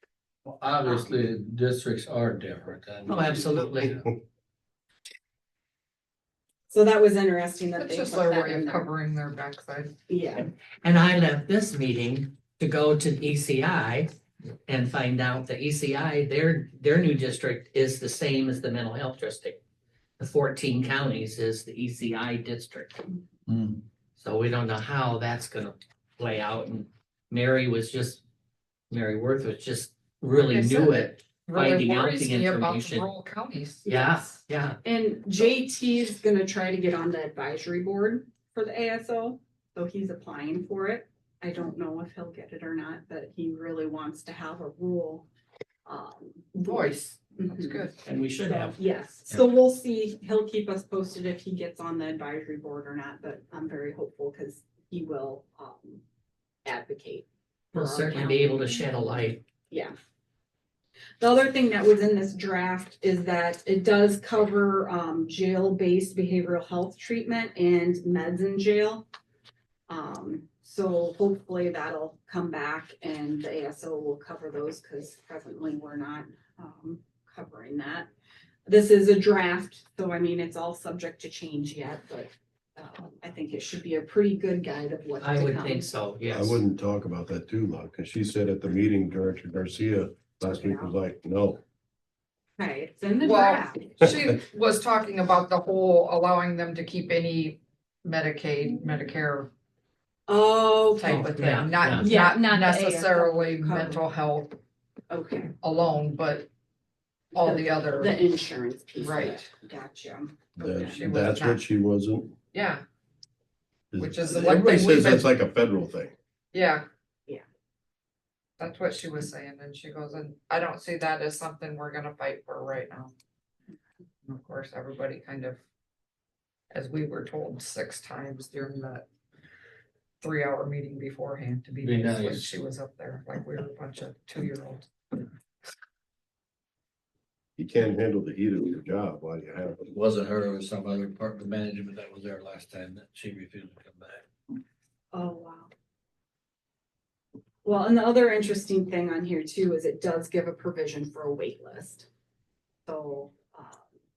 Well, Obviously, districts are different. I mean, Oh, absolutely. you know, So that was interesting that It's they put just our that way in of there. covering their backside. Yeah, And I left this meeting to go to ECI and find out that ECI, their, their new district is the same as the mental health district. The fourteen counties is the ECI district, Hmm. mm, so we don't know how that's gonna play out and Mary was just, Mary Worth was just really Like I knew said. it. Really Finding out worries the me about the information. Rural counties. Yeah, yeah, and JT is gonna try to get on the advisory board for the ASO, so he's applying for it. I don't know if he'll get it or not, but he really wants to have a rule. um, Voice, that's Mhm. good. and we should So, have. yes, so we'll see, he'll keep us posted if he gets on the advisory board or not, but I'm very hopeful because he will, um, advocate. for We'll our certainly county. be able to shed a light. Yeah. The other thing that was in this draft is that it does cover um jail-based behavioral health treatment and meds in jail. Um, so hopefully that'll come back and the ASO will cover those because presently we're not um covering that. This is a draft, so I mean, it's all subject to change yet, but um I think it should be a pretty good guide of what's to I come. would think so, I yes. wouldn't talk about that too long, because she said at the meeting, Director Garcia last week was like, no. Okay, it's in the Well, draft. She was talking about the whole allowing them to keep any Medicaid, Medicare Okay, type of Oh, Yeah, thing, not, yeah. Yeah, not not the ASL necessarily cover. mental health okay. alone, but all the other, The insurance piece. of it. right, Gotcha. That- She was that's what not. she wasn't. yeah, Which is the one Everybody thing we've says that's like a federal thing. yeah. Yeah. That's what she was saying, and she goes, and I don't see that as something we're gonna fight for right now. And of course, everybody kind of, as we were told six times during that three-hour meeting beforehand to be, Be nice when nice. she was up there, like we were a bunch of two-year-olds. You can't handle the heat of your job while you have it. It wasn't her, it was some other department management that was there last time that she refused to come back. Oh, wow. Well, and the other interesting thing on here too is it does give a provision for a wait list. So, um,